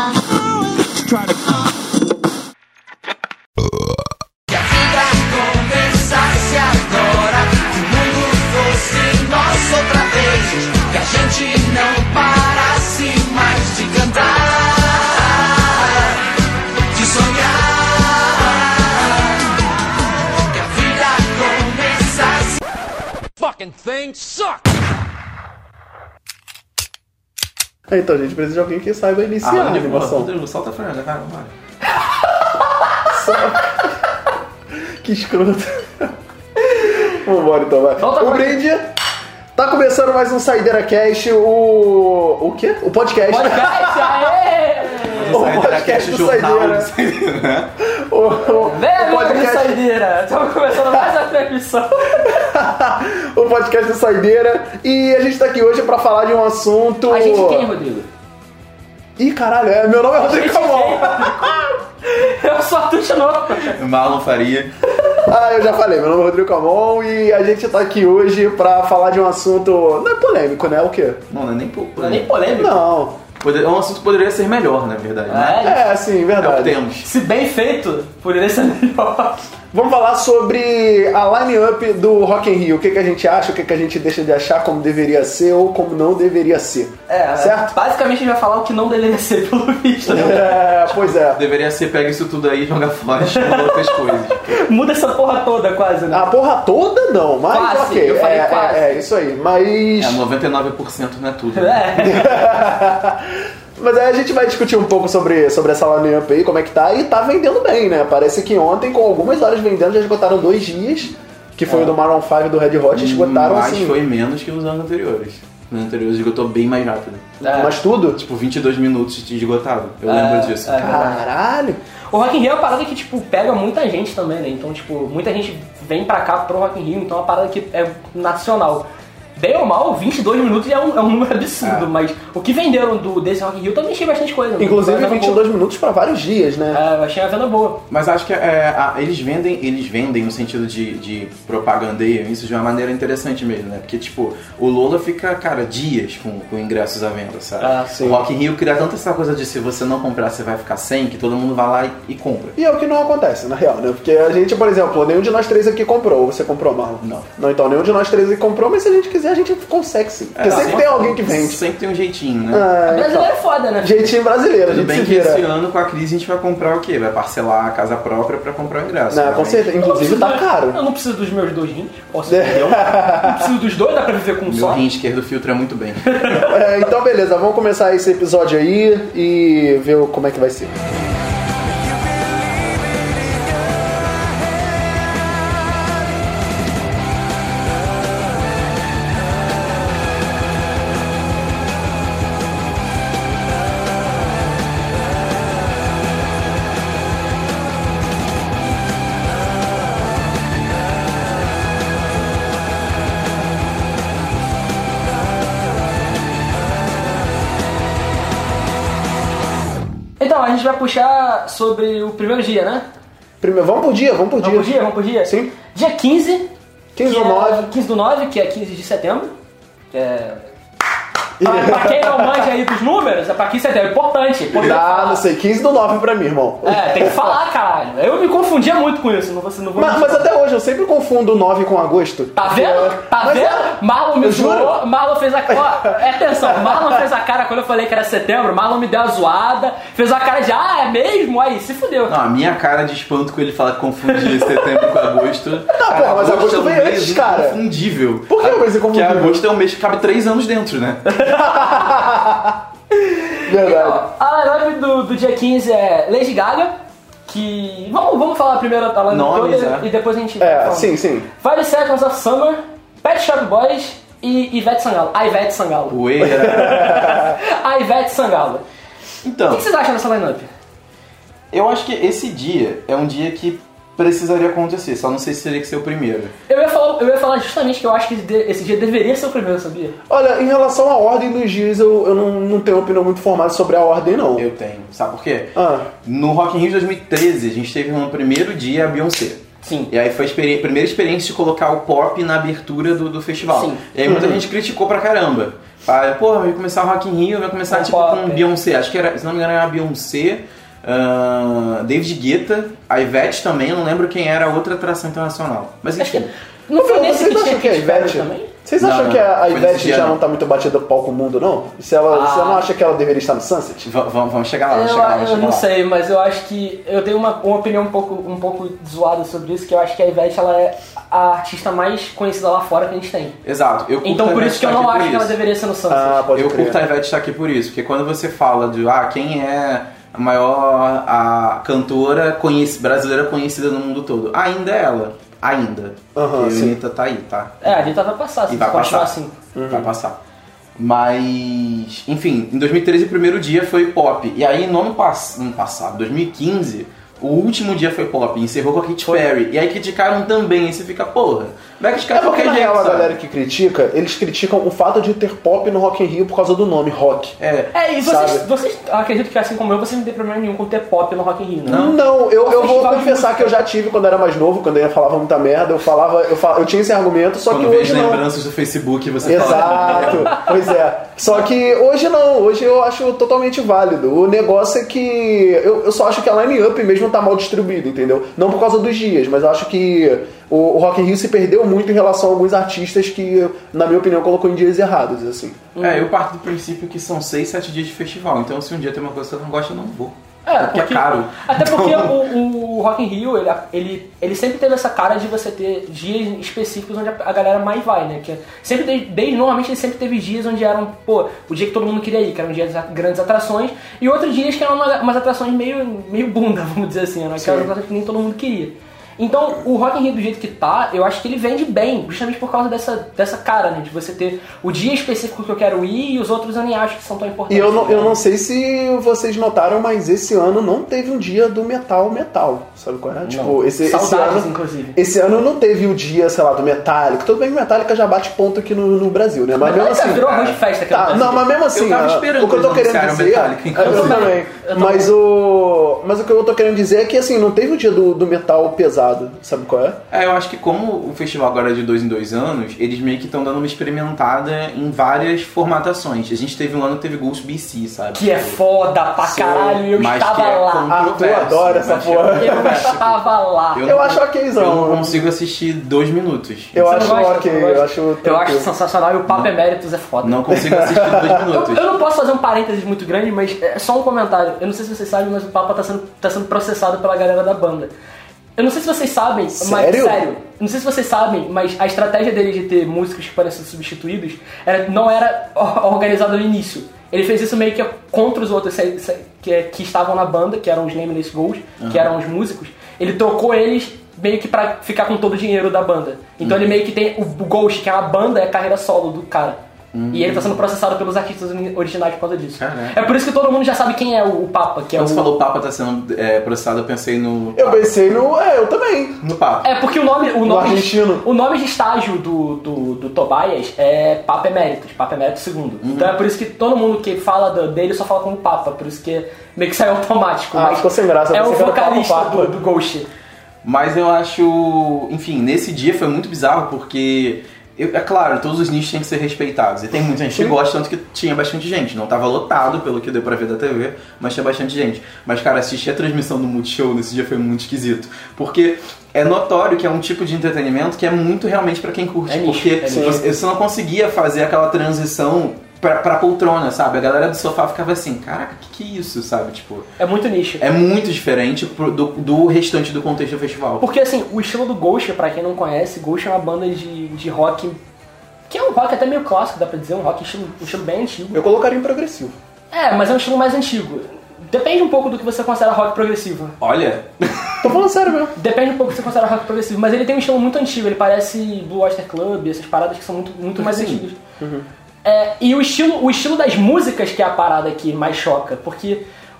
try to É, então, gente, precisa de alguém que saiba iniciar Ah, a animação. Rodrigo, solta a franja, cara, vai. Que escroto. Vambora então, vai. Volta um pra- brinde. Tá começando mais um Saideira Cast, o. O quê? O podcast. Podcast, aê! O podcast do Saideira. O, o- Vem, o amigo de podcast, saideira! Estamos começando mais a transmissão. o podcast do Saideira. E a gente tá aqui hoje pra falar de um assunto. A gente quem, Rodrigo? Ih, caralho, é, meu nome é Rodrigo Camon. Eu sou a Tuxa Nova. né? Marlon Faria. Ah, eu já falei, meu nome é Rodrigo Camon e a gente tá aqui hoje pra falar de um assunto. Não é polêmico, né? O quê? Não, não é nem pouco. Não é nem polêmico. Não. Poder- É um assunto que poderia ser melhor, na verdade. né? É, É, sim, É o que verdade. temos. se bem feito, poderia ser melhor. Vamos falar sobre a line-up do Rock in Rio. O que, que a gente acha, o que, que a gente deixa de achar, como deveria ser ou como não deveria ser. É, Certo? basicamente a gente vai falar o que não deveria ser, pelo visto. né? É, pois é. Deveria ser pega isso tudo aí e joga fora e chama outras coisas. É. Muda essa porra toda, quase, né? A porra toda não, mas Quase, ok. eu falei é, quase. é, é, isso aí. É, Mas. 99% não é tudo. né? É. Mas aí a gente vai discutir um pouco sobre, sobre essa line-up aí, como é que tá. E tá vendendo bem, né? Parece que ontem, com algumas horas vendendo, já esgotaram dois dias. Que É. foi o do Maroon 5 e do Red Hum, Hot, esgotaram Mas assim. foi menos que os anos anteriores. Nos anteriores esgotou bem mais rápido. É. Mas tudo? Tipo, 22 minutos de esgotado. Eu lembro disso. é. Caralho! O Rock in Rio é uma parada que, tipo, pega muita gente também, né? Então, tipo, muita gente vem pra cá pro Rock in Rio, então é uma parada que é nacional. Bem ou mal, 22 minutos é um, é um número absurdo, mas o que venderam do, desse Rock in Rio também achei bastante coisa. Foi Inclusive uma venda 22 minutos pra vários dias, né? boa. É, eu achei uma venda boa. Mas acho que é, a- eles vendem, eles vendem no sentido de, de propagandeiam isso de uma maneira interessante mesmo, né? Porque, tipo, o Lola fica, cara, dias com, com ingressos à venda, sabe? Ah, sim. O Rock in Rio cria tanto essa coisa de se você não comprar, você vai ficar sem, que todo mundo vai lá e, e compra. E é o que não acontece, na real, né? Porque a gente, por exemplo, nenhum de nós três aqui comprou. Ou Você comprou, Marlon? Não. Não, então, nenhum de nós três aqui comprou, mas se a gente quiser, a gente consegue sim. Porque É, sempre não, tem alguém que vende. Sempre tem um jeitinho, né? A Ah, brasileira é foda, né? jeitinho brasileiro, a Tudo gente se bem que esse vira. ano, com a crise, a gente vai comprar o quê? Vai parcelar a casa própria pra comprar o ingresso. Não, né? com certeza. Eu não Inclusive, preciso tá dos- caro. Eu não preciso dos meus dois rins, posso entender. Eu não preciso dos dois, dá pra viver com um Meu só. rim esquerdo filtra muito bem. É, então, beleza, vamos começar esse episódio aí e ver o- como é que vai ser. Então, a gente vai puxar sobre o primeiro dia, né? Primeiro, vamos por dia, vamos por Vamos por dia. dia? Vamos por dia? Sim. Dia 15. 15 que do é- nove. 15 do 9, que é 15 de setembro. Que é... pra, pra quem não manja aí dos números, é pra 15 de setembro. É importante. é importante Dá, falar. não sei, 15 do 9 pra mim, irmão. É, tem que falar, caralho. Eu me confundia muito com isso, não vou, não vou Mas, mentir. mas até hoje eu sempre confundo o 9 com agosto. Tá vendo? Tá Mas é- vendo? Marlon me Eu juro. zoou, Marlon fez a. Ó, é atenção, Marlon fez a cara quando eu falei que era setembro, Marlon me deu a zoada, fez a cara de, ah, é mesmo? Aí, se fudeu. Não, a minha cara de espanto quando ele fala que confunde setembro com agosto. é um Não, Tá, porra, mas agosto vem antes, cara. Confundível. Por que eu pensei Porque confundível? agosto é um mês que cabe três anos dentro, né? é Verdade. A live do, do dia 15 é Lady Gaga, que. Vamos, vamos falar primeiro a live Nomes, toda é. e depois a gente. É, fala. sim, sim. Five Seconds of Summer, Pet Shop Boys e Ivete Sangalo. A Ivete Sangalo. Poeira. A Ivete Sangalo. O Então, que vocês acham dessa lineup? eu acho que esse dia é um dia que precisaria acontecer, só não sei se teria que ser o primeiro. Eu ia, falar, eu ia falar justamente que eu acho que esse de- esse dia deveria ser o primeiro, sabia? Olha, em relação à ordem dos dias, eu, eu não, não tenho opinião muito formada sobre a ordem, não. Eu tenho. Sabe por quê? Ah, No Rock in Rio de 2013, a gente teve no primeiro dia a Beyoncé. Sim. E aí foi a experi- primeira experiência de colocar o pop na abertura do, do festival. Sim. Uhum. E aí muita gente criticou pra caramba. Fala, Porra, vai começar o Rock in Rio, vai começar Com tipo pop, com é. Beyoncé. Acho que era, se não me engano, era Beyoncé, ah, David Guetta, a Ivete também, eu não lembro quem era a outra atração internacional. Mas Acho É que. enfim. Não foi Vocês nesse que acham tinha que a Katy Perry Ivete... também? Vocês Não, acham não, que a, a foi nesse Ivete dia, já não. não tá muito batida do pau com o mundo, não? Se ela, Ah. você não acha que ela deveria estar no Sunset? v- v- Vamos chegar Ah, lá, vamos Eu, chegar lá. vamos eu chegar não lá. sei, mas eu acho que. Eu tenho uma, uma opinião um pouco, um pouco zoada sobre isso, que eu acho que a Ivete ela é a artista mais conhecida lá fora que a gente tem. Exato. Eu curto Então a por Ivete isso que eu estar não aqui acho por que ela isso. deveria ser no Sunset. Ah, pode eu crer. curto a Ivete estar aqui por isso, porque quando você fala de ah, quem é a maior a cantora conhec- brasileira conhecida no mundo todo, ainda é ela. Ainda. Aham, porque a sim. Anitta tá aí, tá? é, a Anitta vai passar, E se vai continuar passar. assim. Uhum. Vai passar. Mas, enfim, em 2013 o primeiro dia foi pop. E aí no ano, pass ano passado, 2015, o último dia foi pop. Encerrou com a Katy Perry. E aí criticaram também. E você fica, porra, vai criticar É de porque, qualquer na jeito. real, a sabe? galera que critica, eles criticam o fato de ter pop no Rock in Rio por causa do nome, rock. É, É, e vocês, Sabe? vocês acredito que assim como eu, vocês não tem problema nenhum com ter pop no Rock in Rio, né? Não. Não, eu, eu vou Festival de confessar música. que eu já tive quando era mais novo, quando eu falava muita merda, eu falava, eu, falava, eu tinha esse argumento, só quando que vê hoje as não. lembranças do Facebook, você fala. Exato, pois é. Só que hoje não, hoje eu acho totalmente válido. O negócio é que eu, eu só acho que a line-up mesmo tá mal distribuída, entendeu? Não por causa dos dias, mas eu acho que o, o Rock in Rio se perdeu muito em relação a alguns artistas que, na minha opinião, colocou em dias errados, assim. Hum. É, eu parto do princípio que são 6, 7 dias de festival. Então, se um dia tem uma coisa que eu não gosto, eu não vou. É, porque é caro. Até porque Então- o, o Rock in Rio, ele, ele, ele sempre teve essa cara de você ter dias específicos onde a, a galera mais vai, né? Que é- sempre teve- desde, normalmente ele sempre teve dias onde eram, pô, o dia que todo mundo queria ir, que eram dias de grandes atrações, e outros dias que eram uma- umas atrações meio, meio bunda, vamos dizer assim, né? aquelas atrações que nem todo mundo queria. Então, o Rock in Rio do jeito que tá, eu acho que ele vende bem, justamente por causa dessa, dessa cara, né? De você ter o dia específico que eu quero ir e os outros eu nem acho que são tão E importantes. eu não, eu não sei se vocês notaram, mas esse ano não teve um dia do metal metal. Sabe qual é? Tipo, esse, esse Saudades, ano. inclusive. Esse ano não teve o dia, sei lá, do Metallica. Tudo bem que Metallica já bate ponto aqui no, no Brasil, né? Mas mesmo Metallica assim. virou né? arroz de festa aqui no Tá, Brasil. não, mas mesmo assim. tava ah, esperando o que eu tô eles querendo anunciarem dizer. Ah, o Metallica, eu inclusive. também. Eu também. Mas o. Mas o que eu tô querendo dizer é que assim, não teve o dia do, do metal pesado, sabe qual é? É, eu acho que como o festival agora é de dois em dois anos, eles meio que estão dando uma experimentada em várias formatações. A gente teve um ano que teve Ghost BC, sabe? Que é foda pra Sou- caralho, eu mas estava que é lá. controverso, Ah, eu adoro essa mas que é porra. Eu controverso. estava lá. Eu acho okzão. Eu não consigo assistir dois minutos. Eu Você acho não gosta? ok, Você não gosta? eu acho Eu tranquilo. acho sensacional e o Papa Emeritus é foda. Não consigo assistir dois Eu, minutos. eu não posso fazer um parênteses muito grande, mas é só um comentário. Eu não sei se vocês sabem, mas o Papa tá sendo, tá sendo processado pela galera da banda. Eu não sei se vocês sabem, mas Sério? sério, não sei se vocês sabem, mas a estratégia dele de ter músicos que parecem substituídos era- não era o- organizada no início. Ele fez isso meio que contra os outros se- se- que, que estavam na banda, que eram os Nameless Gold, que eram os músicos. Ele trocou eles meio que pra ficar com todo o dinheiro da banda. Então Uhum. ele meio que tem o, o Ghost, que é uma banda, é a carreira solo do cara. E ele tá sendo processado pelos artistas uni- originais por causa disso. Uhum. Caraca. É por isso que todo mundo já sabe quem é o, o Papa, que é Quando você o. falou Papa tá sendo é, processado, eu pensei no. Ah. Eu pensei no. É, eu também. No Papa. É porque o nome. O nome Tá. argentino. O nome de estágio do, do, do Tobias é Papa Emeritus, Papa Emeritus II. Uhum. Então é por isso que todo mundo que fala do- dele só fala como Papa, por isso que meio que sai automático. Ah, mas ficou sem graça, É eu o pensei que era Papa, vocalista Papa. do, do Ghost. Mas eu acho. Enfim, nesse dia foi muito bizarro porque. eu- é claro, todos os nichos têm que ser respeitados. E tem muita gente que gosta, tanto que tinha bastante gente. Não tava lotado, pelo que deu pra ver da TV, mas tinha bastante gente. Mas, cara, assistir a transmissão do Multishow nesse dia foi muito esquisito. Porque é notório que é um tipo de entretenimento que é muito realmente pra quem curte. É nicho, porque é nicho. você você não conseguia fazer aquela transição pra, pra poltrona, sabe? A galera do sofá ficava assim, caraca, que que é isso, sabe? Tipo, É muito nicho. é muito diferente pro- do, do restante do contexto do festival. Porque assim, o estilo do Ghost, pra quem não conhece, Ghost é uma banda de, de rock. Que é um rock até meio clássico, dá pra dizer, um rock estilo, um estilo bem antigo. Eu colocaria em progressivo. É, mas é um estilo mais antigo. Depende um pouco do que você considera rock progressivo. Olha, Tô falando sério mesmo. Depende um pouco do que você considera rock progressivo, mas ele tem um estilo muito antigo, ele parece Blue Oyster Club, essas paradas que são muito, muito mais Sim. antigas. É, e o estilo, o estilo das músicas que é a parada que mais choca, porque